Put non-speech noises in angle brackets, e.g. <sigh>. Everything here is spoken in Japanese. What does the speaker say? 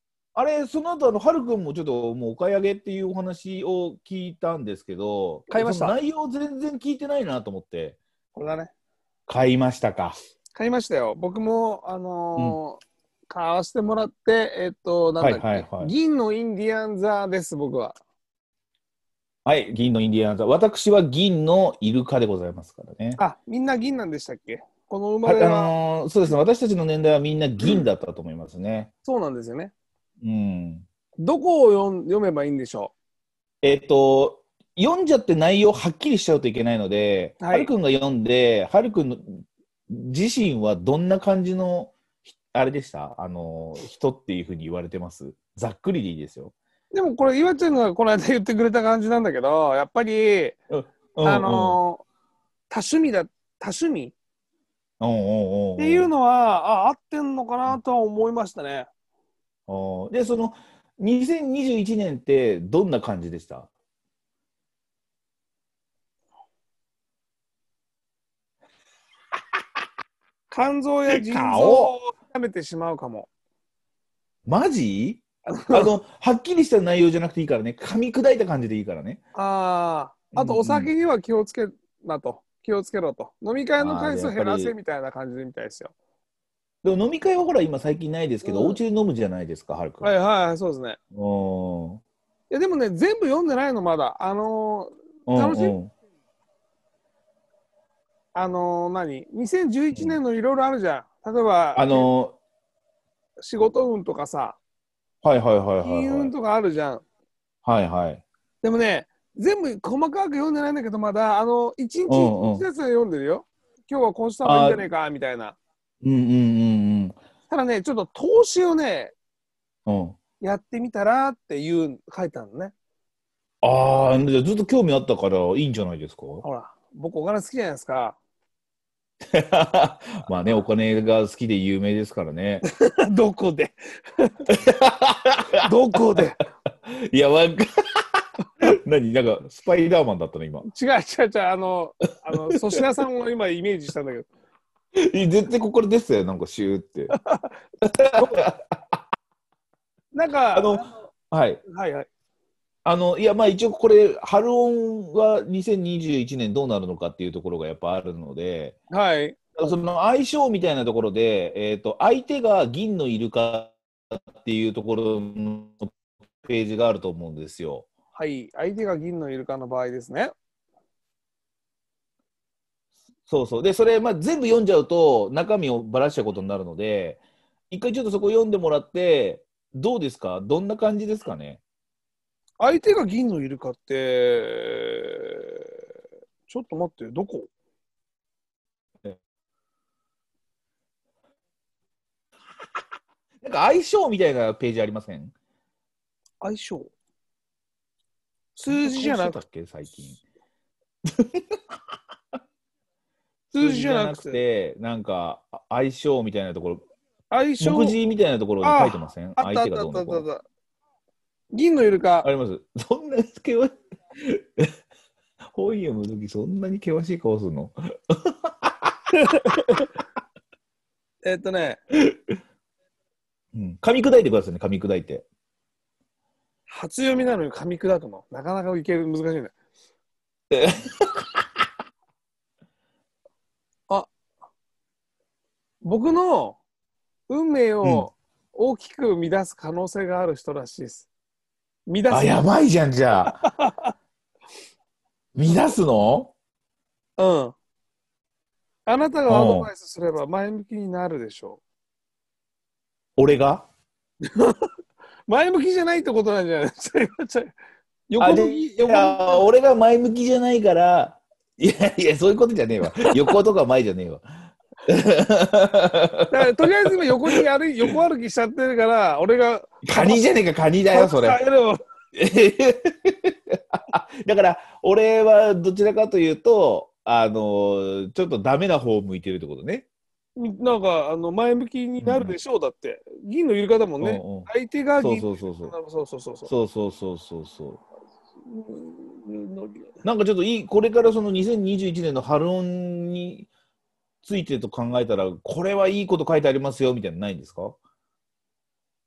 い。れ、その後、あの、はるくんもちょっともうお買い上げっていうお話を聞いたんですけど、買いましたその内容全然聞いてないなと思って。これだね。買いましたか。買いましたよ。僕も、あのー買わせてもらって、えっと、なんだっけ、はいはいはい銀のインディアンザーです、僕は。はい、銀のインディアンザ。私は銀のイルカでございますからね。あ、みんな銀なんでしたっけこの生まはれい、あは、のーそうですね。私たちの年代はみんな銀だったと思いますね。そうなんですよね。うん。どこを読ん読めばいいんでしょえっ、と、読んじゃって内容はっきりしちゃうといけないので、はいはるくんが読んで、はるくんの自身はどんな感じの、ひあれでしたあの、人っていうふうに言われてますざっくりでいいですよ。うでもこれ、岩ちゃんがこの間言ってくれた感じなんだけど、やっぱり、あのー多趣味だ、多趣味うんうんうんうんっていうのは、あ合ってんのかなとは思いましたね。の。で、その、2021年ってどんな感じでした肝臓や腎臓顔を痛めてしまうかも。マ <laughs> ジあの、はっきりした内容じゃなくていいからね。噛み砕いた感じでいいからね。ああ、あうんうとんお酒には気をつけなと、気をつけろと。飲み会の回数減あーやっぱらりせみたいな感じみたいですよ。でも飲み会はほら今最近ないですけど、うんお家で飲むじゃないですか、はるくん。はいはいはい、そうですね。うんいやでもね、全部読んでないの、まだ。あのー、楽しいうんうんあのー、何 ?2011 年のいろいろあるじゃん。例えば、あの仕事運とかさ、ーはいはいはいはい金運とかあるじゃん。はいはいでもね、全部細かく読んでないんだけど、まだ、あの、一日うんうん一つ読んでるよ。今日はこうした方がいいんじゃねえか、みたいな。うんうんうんただね、ちょっと投資をね、うんうんやってみたらっていう、書いてあるのね。ああずっと興味あったからいいんじゃな <laughs> いですかほら、僕お金好きじゃないですか。まあねお金が好きで有名ですからね <laughs> どこでどこでいやわか <laughs> 何なんかスパイダーマンだったの今違う違う違う、あの、あの、粗品さんを今イメージしたんだけど、え絶対ここでですよなんかシューってなんか、あのはいはいはい。あのいやまあ一応これ春音は2021年どうなるのかっていうところがやっぱあるのではい。その相性みたいなところで、えー、と相手が銀のイルカっていうところのページがあると思うんですよ。はい。相手が銀のイルカの場合ですね。そうそうでそれ、まあ、全部読んじゃうと中身をばらしたことになるので一回ちょっとそこ読んでもらってどうですかどんな感じですかね相手が銀のイルカって、ちょっと待って、どこなんか相性みたいなページありません相性数字じゃなくてっけ最近数字じゃなく数て、てなんか相性みたいなところ相性目次みたいなところに書いてませんあっ相たあっ手たがあどったうあったのこあうった。銀のイルカあ、ります。そんなに険しい。 <laughs> 本読むとき、そんなに険しい顔するのえっとね、うん。噛み砕いてくださいね、噛み砕いて。初読みなのに噛み砕くの。なかなかいける、難しいね。 <laughs> あ、僕の運命を大きく乱す可能性がある人らしいです。乱す。あ、やばいじゃん、じゃあ。 <laughs> 乱すのうん。あなたがアドバイスすれば前向きになるでしょ俺がう。前向きじゃないってことなんじゃない <laughs> ですか。今ちょ横あ向でき、い横向や、俺が前向きじゃないから、いやいや、そういうことじゃね <laughs> えわ。横とか前じゃねえわ。 <laughs> き。だからとりあえず今横に歩い横歩きしちゃってるから、俺が。カニじゃねえか、カニだよ、それ。 <laughs> だから俺はどちらかというとあのーちょっとダメな方を向いてるってことね。なんかあの前向きになるでしょう、だって銀のイルカだもんね、うんうん相手がそう銀そうそうそそう。うそうそうそうそうそうそうそうそう。うんのりなんかちょっといい、これからその2021年の春音についてと考えたら、これはいいこと書いてありますよみたいなのないんですか